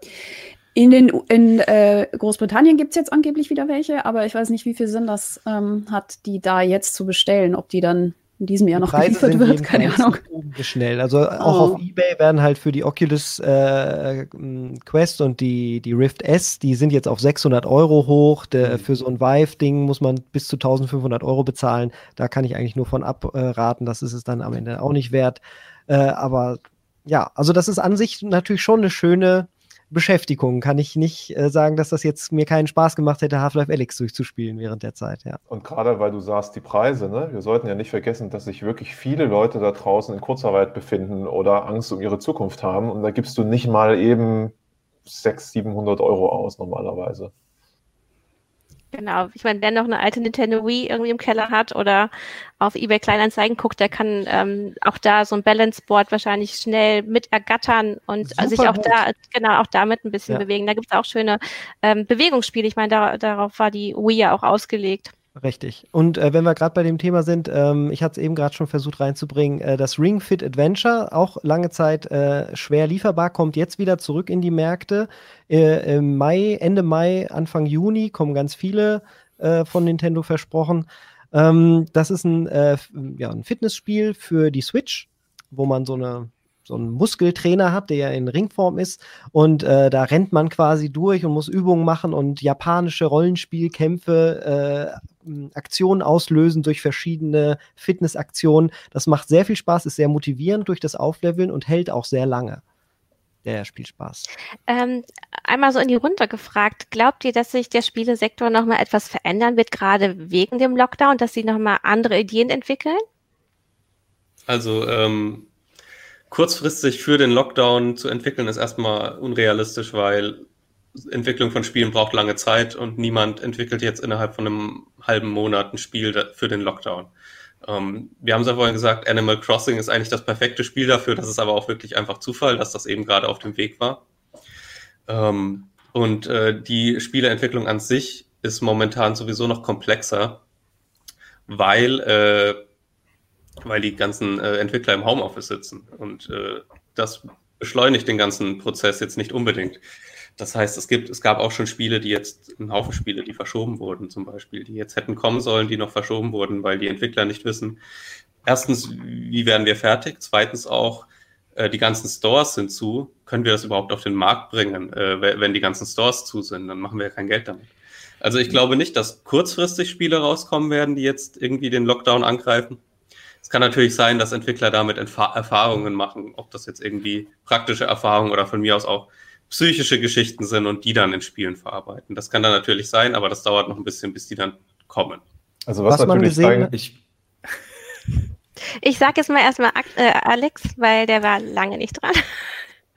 In, den, in äh, Großbritannien gibt es jetzt angeblich wieder welche, aber ich weiß nicht, wie viel Sinn das ähm, hat, die da jetzt zu bestellen. Ob die dann in diesem Jahr noch Preise geliefert wird, keine Ahnung. Schnell. Also auch oh. auf Ebay werden halt für die Oculus äh, Quest und die, die Rift S, die sind jetzt auf 600 Euro hoch. Der, mhm. Für so ein Vive-Ding muss man bis zu 1500 Euro bezahlen. Da kann ich eigentlich nur von abraten. Das ist es dann am Ende auch nicht wert. Äh, aber ja, also das ist an sich natürlich schon eine schöne Beschäftigung. Kann ich nicht äh, sagen, dass das jetzt mir keinen Spaß gemacht hätte, Half-Life Alyx durchzuspielen während der Zeit, ja. Und gerade weil du sagst, die Preise, ne? wir sollten ja nicht vergessen, dass sich wirklich viele Leute da draußen in Kurzarbeit befinden oder Angst um ihre Zukunft haben. Und da gibst du nicht mal eben 600, 700 Euro aus normalerweise. Genau, ich meine, wer noch eine alte Nintendo Wii irgendwie im Keller hat oder auf eBay Kleinanzeigen guckt, der kann ähm, auch da so ein Balance Board wahrscheinlich schnell mit ergattern und Super sich auch da, genau, auch damit ein bisschen ja. bewegen. Da gibt es auch schöne ähm, Bewegungsspiele. Ich meine, da, darauf war die Wii ja auch ausgelegt. Richtig. Und äh, wenn wir gerade bei dem Thema sind, ähm, ich hatte es eben gerade schon versucht reinzubringen, äh, das Ring Fit Adventure, auch lange Zeit äh, schwer lieferbar, kommt jetzt wieder zurück in die Märkte. Äh, Im Mai, Ende Mai, Anfang Juni kommen ganz viele äh, von Nintendo versprochen. Ähm, das ist ein, äh, ja, ein Fitnessspiel für die Switch, wo man so eine so einen Muskeltrainer hat, der ja in Ringform ist. Und äh, da rennt man quasi durch und muss Übungen machen und japanische Rollenspielkämpfe, äh, Aktionen auslösen durch verschiedene Fitnessaktionen. Das macht sehr viel Spaß, ist sehr motivierend durch das Aufleveln und hält auch sehr lange. Der Spielspaß. Ähm, einmal so in die Runde gefragt, glaubt ihr, dass sich der Spielesektor nochmal etwas verändern wird, gerade wegen dem Lockdown, dass sie nochmal andere Ideen entwickeln? Also ähm, kurzfristig für den Lockdown zu entwickeln, ist erstmal unrealistisch, weil Entwicklung von Spielen braucht lange Zeit und niemand entwickelt jetzt innerhalb von einem halben Monat ein Spiel für den Lockdown. Ähm, wir haben es ja vorhin gesagt, Animal Crossing ist eigentlich das perfekte Spiel dafür. Das ist aber auch wirklich einfach Zufall, dass das eben gerade auf dem Weg war. Ähm, und äh, die Spieleentwicklung an sich ist momentan sowieso noch komplexer, weil äh, weil die ganzen äh, Entwickler im Homeoffice sitzen. Und äh, das beschleunigt den ganzen Prozess jetzt nicht unbedingt. Das heißt, es gibt, es gab auch schon Spiele, die jetzt, ein Haufen Spiele, die verschoben wurden, zum Beispiel, die jetzt hätten kommen sollen, die noch verschoben wurden, weil die Entwickler nicht wissen, erstens, wie werden wir fertig? Zweitens auch, äh, die ganzen Stores sind zu. Können wir das überhaupt auf den Markt bringen, äh, wenn die ganzen Stores zu sind? Dann machen wir ja kein Geld damit. Also ich glaube nicht, dass kurzfristig Spiele rauskommen werden, die jetzt irgendwie den Lockdown angreifen. Es kann natürlich sein, dass Entwickler damit Erfahrungen machen, ob das jetzt irgendwie praktische Erfahrungen oder von mir aus auch psychische Geschichten sind und die dann in Spielen verarbeiten. Das kann dann natürlich sein, aber das dauert noch ein bisschen, bis die dann kommen. Also was, was natürlich zeigen, ich, ich sage jetzt mal erstmal äh, Alex, weil der war lange nicht dran.